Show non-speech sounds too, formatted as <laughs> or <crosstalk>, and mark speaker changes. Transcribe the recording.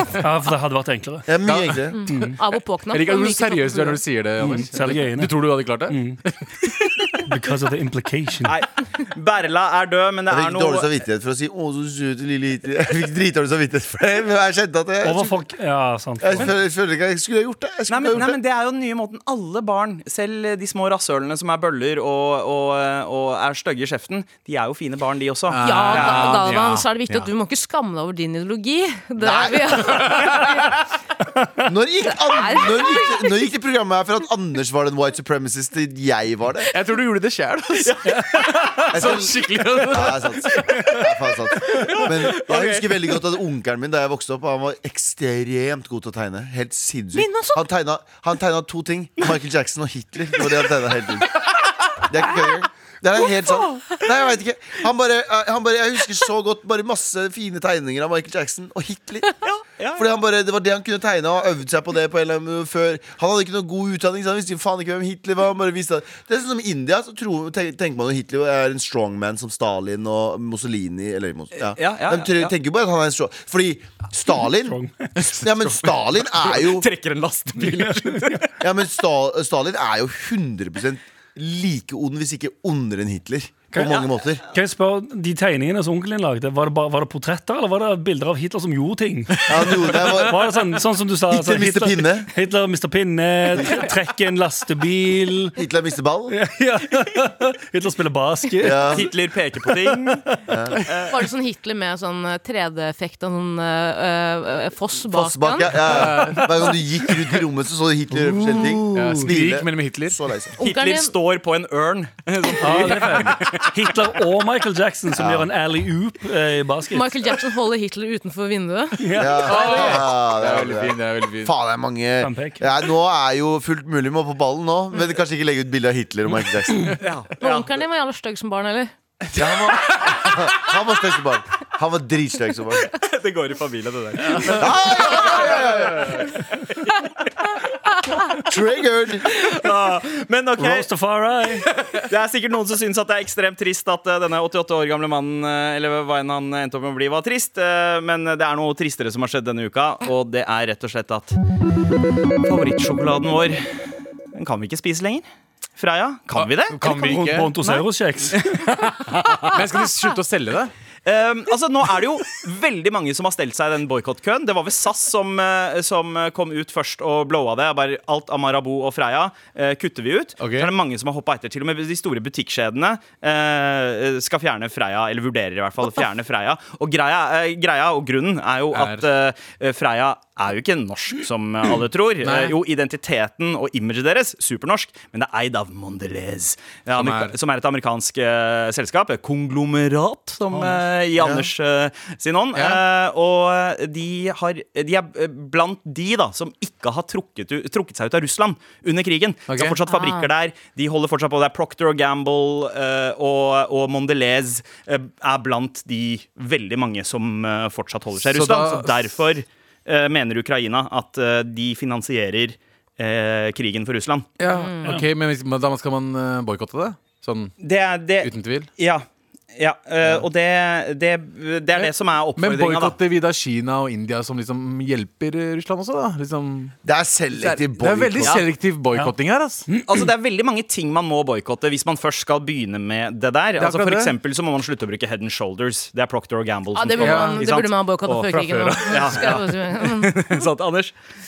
Speaker 1: Ja, for det hadde vært enklere.
Speaker 2: Det er mye
Speaker 3: Mm.
Speaker 2: enklere.
Speaker 4: Av og på-knapp.
Speaker 5: Jeg liker
Speaker 4: men
Speaker 5: hvor
Speaker 4: like
Speaker 5: seriøs du er
Speaker 4: kroppen.
Speaker 5: når du sier det. Anders.
Speaker 2: Mm.
Speaker 1: Selg øynene.
Speaker 5: Du tror du hadde klart det?
Speaker 1: Because of the implication.
Speaker 3: Nei, Berla er død, men det
Speaker 2: Jeg
Speaker 3: er
Speaker 2: fikk dårlig
Speaker 3: noe
Speaker 2: samvittighet for å si 'Å, så søte lille Hitler'. Jeg fikk dritdårlig samvittighet for det. Men jeg kjente at jeg,
Speaker 1: Over
Speaker 2: jeg,
Speaker 1: folk Ja, sant.
Speaker 2: føler- jeg føler ikke at jeg skulle ha gjort det. Jeg
Speaker 3: Nei
Speaker 2: skulle
Speaker 3: men,
Speaker 2: ikke
Speaker 3: nei,
Speaker 2: ha
Speaker 3: men
Speaker 2: gjort det.
Speaker 3: Det er jo den nye måten alle barn, selv de små rasshølene som er bøller og, og, og er stygge i kjeften, de er jo fine barn, de også.
Speaker 4: Ja, da- Galvan,
Speaker 5: Ah, ja,
Speaker 4: så er det viktig at
Speaker 5: ja.
Speaker 4: du må ikke skamme deg over din ideologi. Det er vi
Speaker 2: Når gikk, an, når, gikk, når gikk det programmet her fra at Anders var den white supremacist til jeg var
Speaker 3: <laughs>
Speaker 2: det?
Speaker 5: Jeg tror du gjorde det altså. sjæl.
Speaker 2: Jeg skal-
Speaker 5: Skikkelig.
Speaker 2: Ja, det er sant. <laughs> Det er faen sant. Men <laughs> jeg husker veldig godt at onkelen min da jeg vokste opp, han var ekstremt god til å tegne. Helt
Speaker 4: Min
Speaker 2: sinnssykt.
Speaker 4: også.
Speaker 2: Han tegna, han tegna to ting. Michael Jackson og Hitler. Det var det han tegna hele tiden. Det er ikke kødd. Det er helt sant. Nei, jeg vet ikke. Han bare, eh, han bare, jeg husker så godt bare masse fine tegninger av Michael Jackson og Hitler.
Speaker 3: ja.
Speaker 2: Fordi han bare, Det var det han kunne tegne, og han øvde seg på det på en eller annen før. Han hadde ikke noe god utdanning, så han visste jo faen ikke hvem Hitler var. Han bare visste at- Det er sånn som i India, så tror, tenk, tenker man jo Hitler er en strongman som Stalin og Mussolini. Eller, Mos- ja.
Speaker 3: Ja, ja,
Speaker 2: De tror,
Speaker 3: ja.
Speaker 2: tenker jo bare at han er en strong Fordi Stalin Ja, men Stalin er jo
Speaker 3: Trekker en lastebil.
Speaker 2: ja, men Sta Stalin er jo 100 like ond, hvis ikke ondere enn Hitler. På mange måter.
Speaker 1: Kan jeg spørre, De tegningene som onkelen din lagde, var det, bare, var det portretter eller var det bilder av Hitler som gjorde ting?
Speaker 2: Ja, han gjorde det. Jeg var-
Speaker 1: Var det sånn, sånn som du sa
Speaker 2: Hitler
Speaker 1: sånn,
Speaker 2: mister pinne.
Speaker 1: Hitler mister pinne, tre- trekker en lastebil
Speaker 2: Hitler mister ball.
Speaker 1: ja. Hitler spiller basket.
Speaker 2: Ja.
Speaker 3: Hitler peker på ting.
Speaker 4: Var det sånn Hitler med sånn 3D-effekt av sånn eh, eh, foss bak
Speaker 2: Fossbakk, ja,
Speaker 4: han?
Speaker 2: ja. Hver gang du gikk rundt i rommet, så så du Hitler gjøre forskjellige ting.
Speaker 5: Ja,
Speaker 2: Smile.
Speaker 5: skrik mellom Hitler.
Speaker 2: Så lei seg.
Speaker 4: Onkelen
Speaker 3: Hitler
Speaker 4: din-
Speaker 3: står på en ørn.
Speaker 1: Ja, det er fett. Hitler og Michael Jackson som gjør en alley-oop eh, i basket.
Speaker 4: Michael Jackson holder Hitler utenfor <laughs> vinduet.
Speaker 2: Ja, ja, det
Speaker 5: Det
Speaker 2: er
Speaker 5: er veldig
Speaker 2: det.
Speaker 5: fint. det er veldig fint
Speaker 2: Faen, det er mange
Speaker 1: Frampek.
Speaker 2: ja, Nå er jo fullt mulig med å på ballen nå, men kanskje ikke legge ut bilde av Hitler og Michael Jackson.
Speaker 4: Men onkelen din var jævla stygg som barn, eller?
Speaker 2: Ja, han var, <laughs> han var stygg som barn. Han var dritstygg som barn.
Speaker 3: <laughs> Det går i familie, det der.
Speaker 2: Triggered!
Speaker 3: Ja. Men ok,
Speaker 1: Rastafari.
Speaker 3: Det er sikkert noen som syns at det er ekstremt trist at eh, denne 88 år gamle mannen eh, Eller hva enn han endte opp med å bli, var trist. eh, Men det er noe tristere som har skjedd denne uka, og det er rett og slett at favorittsjokoladen vår Den kan vi ikke spise lenger. Freia, kan vi det?
Speaker 5: Kan vi ikke?
Speaker 1: Brontosaurus-kjeks.
Speaker 5: Men skal de slutte å selge det?
Speaker 3: Um, altså Nå er det jo veldig mange som har stelt seg i den boikottkøen. Det var vel SAS som, eh, som kom ut først og blowa det. Bare alt av Marabou og Freia eh, kutter vi ut.
Speaker 5: Ok.
Speaker 3: Så er det mange som har hoppa etter. Til og med de store butikkjedene eh, skal fjerne Freia, eller vurderer i hvert fall å fjerne Freia. Og greia, eh, greia og grunnen er jo at eh, Freia er jo ikke norsk, som alle tror. Eh, jo, identiteten og imaget deres, supernorsk, men det er eid av Mondelez. Ja,
Speaker 5: Som
Speaker 3: amerika-
Speaker 5: er-
Speaker 3: som er et amerikansk eh, selskap. et Konglomerat, som eh, i Anders eh, sin ånd. Eh, og de, har, de er eh, blant de da som ikke har trukket, u- trukket seg ut av Russland under krigen.
Speaker 5: Ok.
Speaker 3: Det er fortsatt fabrikker der. De holder fortsatt på. Det er Procter og Gamble eh, og, og Mondelez eh, er blant de veldig mange som eh, fortsatt holder seg i
Speaker 5: Så
Speaker 3: Russland.
Speaker 5: da-
Speaker 3: Så derfor eh, mener Ukraina at eh, de finansierer eh, krigen for Russland.
Speaker 5: Ja, ok, Men hvis- men da skal man eh, boikotte det? Sånn
Speaker 3: Det er det
Speaker 5: uten tvil.
Speaker 3: Ja. ja øh, og det, det, det er det som er
Speaker 5: Men
Speaker 3: oppfordringa, da.
Speaker 5: boikotter vi da Kina og India, som liksom hjelper eh, Russland også? da? Liksom,
Speaker 2: Det er
Speaker 5: det, er,
Speaker 2: selektiv
Speaker 5: det er veldig
Speaker 2: boikott.
Speaker 5: selektiv boikotting her. ass
Speaker 1: Mm.
Speaker 3: Altså, det er veldig mange ting man må boikotte hvis man først skal begynne med det der. Altså,
Speaker 5: akkurat
Speaker 3: for
Speaker 5: det.
Speaker 3: eksempel så må man slutte å bruke Head and Shoulders. Det er Procter og Gamble.
Speaker 4: Ja,
Speaker 3: som
Speaker 4: det burde
Speaker 3: står bak,
Speaker 4: man,
Speaker 3: ikke
Speaker 4: det burde
Speaker 3: sant?
Speaker 4: man ha boikotta
Speaker 3: Og
Speaker 4: før
Speaker 3: fra
Speaker 4: krigen.
Speaker 3: før
Speaker 4: <laughs> nå. Skal jeg bare si.
Speaker 3: <laughs> av. Sant, Anders?